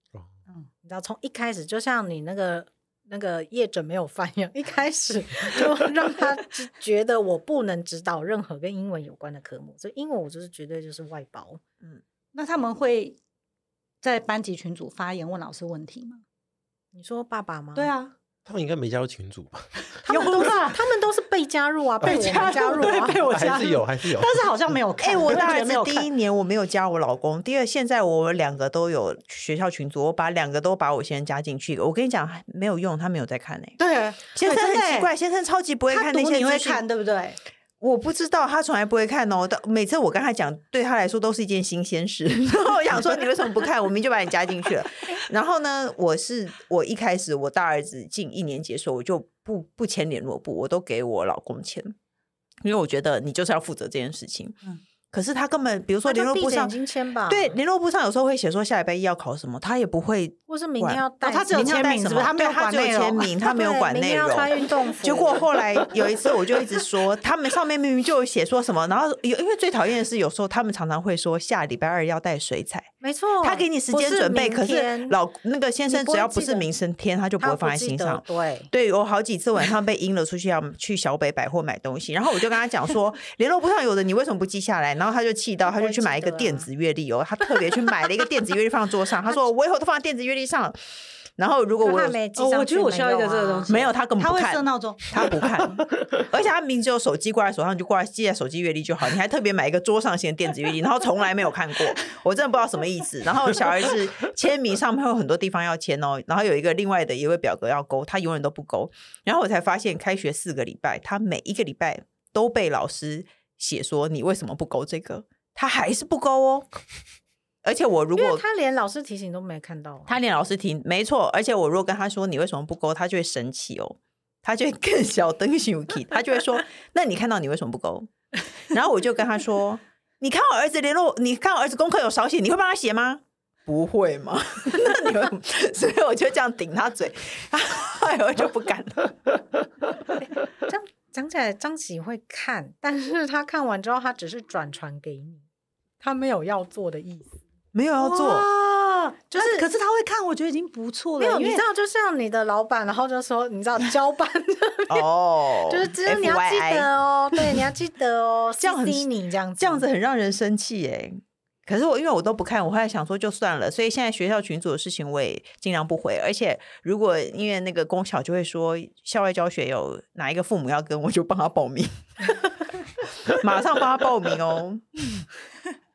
哦嗯，你知道，从一开始就像你那个那个业者没有饭一样，一开始就让他只觉得我不能指导任何跟英文有关的科目，所以英文我就是绝对就是外包。那他们会在班级群组发言问老师问题吗？你说爸爸吗？对，啊，他们应该没加入群组吧？他们都是他们都是被加入啊，被我们加入啊，被我加还入是有，还是有。但是好像没有看。 哎、我大完全儿子没有第看一年我没有加我老公，第二现在我两个都有学校群组，我把两个都把我先生加进去。我跟你讲没有用，他没有在看呢、欸对先生对真很的奇欸怪，先生超级不会他看那读些你会资讯看对不对？我不知道，他从来不会看哦。但每次我跟他讲，对他来说都是一件新鲜事。 然后我想说，你为什么不看？我明明就把你加进去了。然后呢，我是我一开始我大儿子进一年级的时候，我就不不签联络簿，我都给我老公签，因为我觉得你就是要负责这件事情。嗯可是他根本，比如说那就联络闭簿着上眼，睛签吧，对，联络簿上有时候会写说下礼拜一要考什么，他也不会或是明天要带哦他只有明天要带签名什是不是么他没有对他管只有内容签 名，他没有对管明内天要容。穿运动服，结果后来有一次，我就一直说，他们上面明明就有写说什么，然后有因为最讨厌的是，有时候他们常常会说下礼拜二要带水彩，没哦错，他给你时不间是准备，明可是天老那个先生你不只会要不记是得明生天，他就不他会放在记心得上。对，对我好几次晚上被阴了出去，要去小北百货买东西，然后我就跟他讲说，联络簿上有的你为什么不记下来？然后他就气到，他就去买一个电子阅历哦，他特别去买了一个电子阅历放桌上，他说我以后都放在电子阅历上。然后如果如我果有他没记哦上去没我觉得用啊、我需要一个这个东西没有，他根本他不会看设，闹钟，他 不看， 而且他明明只有手机挂在手上，你就挂在记在手机阅历就好。你还特别买一个桌上型的电子阅历，然后从来没有看过， 我真的不知道什么意思。然后小孩子签名上面会有很多地方要签哦，然后有一个另外的一位表格要勾，他永远都不勾。然后我才发现，开学四个礼拜，他每一个礼拜都被老师写说你为什么不勾这个，他还是不勾哦。而且我如因果为他连老师提醒都没看到、 啊，他连老师听，没错。而且我如果跟他说你为什么不勾，他就会生气哦，他就会更小灯熊气，他就会说：那你看到你为什么不勾？然后我就跟他说：你看我儿子联络，你看我儿子功课有少写，你会帮他写吗？不会吗？ 那你们，所以我就这样顶他嘴， 哎呦，我就不敢了。这样讲起来，张琪会看，但是他看完之后，他只是转传给你，他没有要做的意思。没有要做，哇就是但可是他会看，我觉得已经不错没有，了，因你为知道，就像你的老板，然后就说，你知道交班哦，就是，就是你要记 FYI 得哦，对，你要记得哦， 这样很 CC 你这样这样子，很让人生气哎、可是我因为我都不看，我后来想说就算了，所以现在学校群组的事情我也尽量不回。而且如果因为那个公小就会说校外教学有哪一个父母要跟，我就帮他报 名， 马上帮他报名哦。